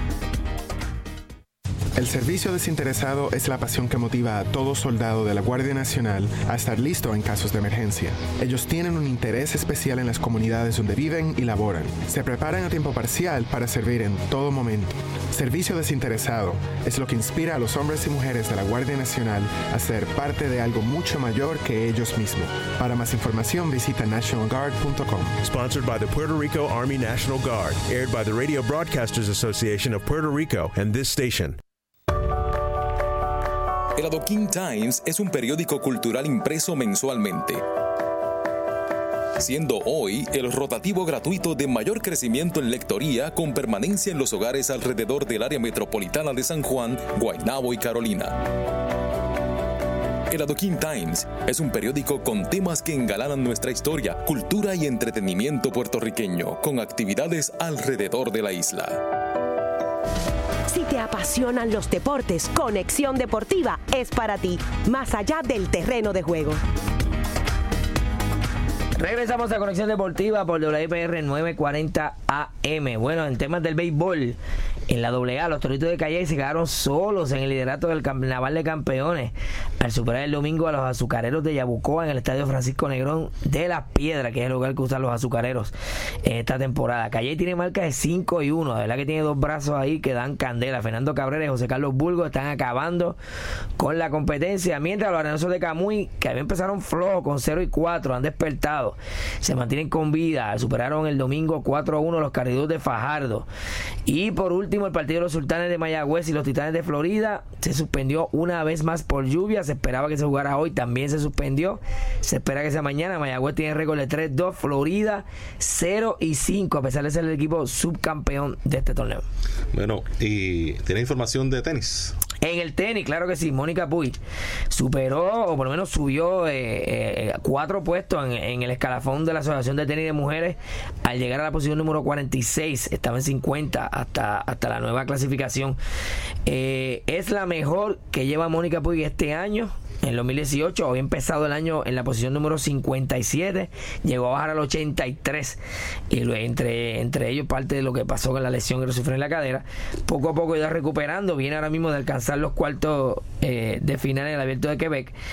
El servicio desinteresado es la pasión que motiva a todo soldado de la Guardia Nacional a estar listo en casos de emergencia. Ellos tienen un interés especial en las comunidades donde viven y laboran. Se preparan a tiempo parcial para servir en todo momento. Servicio desinteresado es lo que inspira a los hombres y mujeres de la Guardia Nacional a ser parte de algo mucho mayor que ellos mismos. Para más información visita nationalguard.com. Sponsored by the Puerto Rico Army National Guard, aired by the Radio Broadcasters Association of Puerto Rico and this station. El Adoquin Times es un periódico cultural impreso mensualmente. Siendo hoy el rotativo gratuito de mayor crecimiento en lectoría con permanencia en los hogares alrededor del área metropolitana de San Juan, Guaynabo y Carolina. El Adoquin Times es un periódico con temas que engalanan nuestra historia, cultura y entretenimiento puertorriqueño, con actividades alrededor de la isla. Si te apasionan los deportes, Conexión Deportiva es para ti, más allá del terreno de juego. Regresamos a Conexión Deportiva por WPR 940 AM. Bueno, en temas del béisbol, en la AA, los Toritos de Calle se quedaron solos en el liderato del Carnaval de Campeones al superar el domingo a los azucareros de Yabucoa en el Estadio Francisco Negrón de Las Piedras, que es el lugar que usan los azucareros esta temporada. Calle tiene marca de 5 y 1, de verdad que tiene dos brazos ahí que dan candela. Fernando Cabrera y José Carlos Bulgo están acabando con la competencia, mientras los arenosos de Camuy, que habían empezaron flojos con 0 y 4, han despertado, se mantienen con vida, superaron el domingo 4 a 1 los carridos de Fajardo. Y por último, el partido de los Sultanes de Mayagüez y los Titanes de Florida se suspendió una vez más por lluvia. Se esperaba que se jugara hoy, también se suspendió. Se espera que sea mañana. Mayagüez tiene récord de 3-2, Florida 0 y 5, a pesar de ser el equipo subcampeón de este torneo. Bueno, y tiene información de tenis. En el tenis, claro que sí, Mónica Puig superó o por lo menos subió eh, eh, cuatro puestos en, el escalafón de la Asociación de Tenis de Mujeres al llegar a la posición número 46, estaba en 50 hasta, hasta la nueva clasificación. Eh, es la mejor que lleva Mónica Puig este año en el 2018 había empezado el año en la posición número 57, llegó a bajar al 83 y entre, entre ellos parte de lo que pasó con la lesión que sufrió en la cadera. Poco a poco iba recuperando, viene ahora mismo de alcanzar los cuartos eh, de final en el abierto de Quebec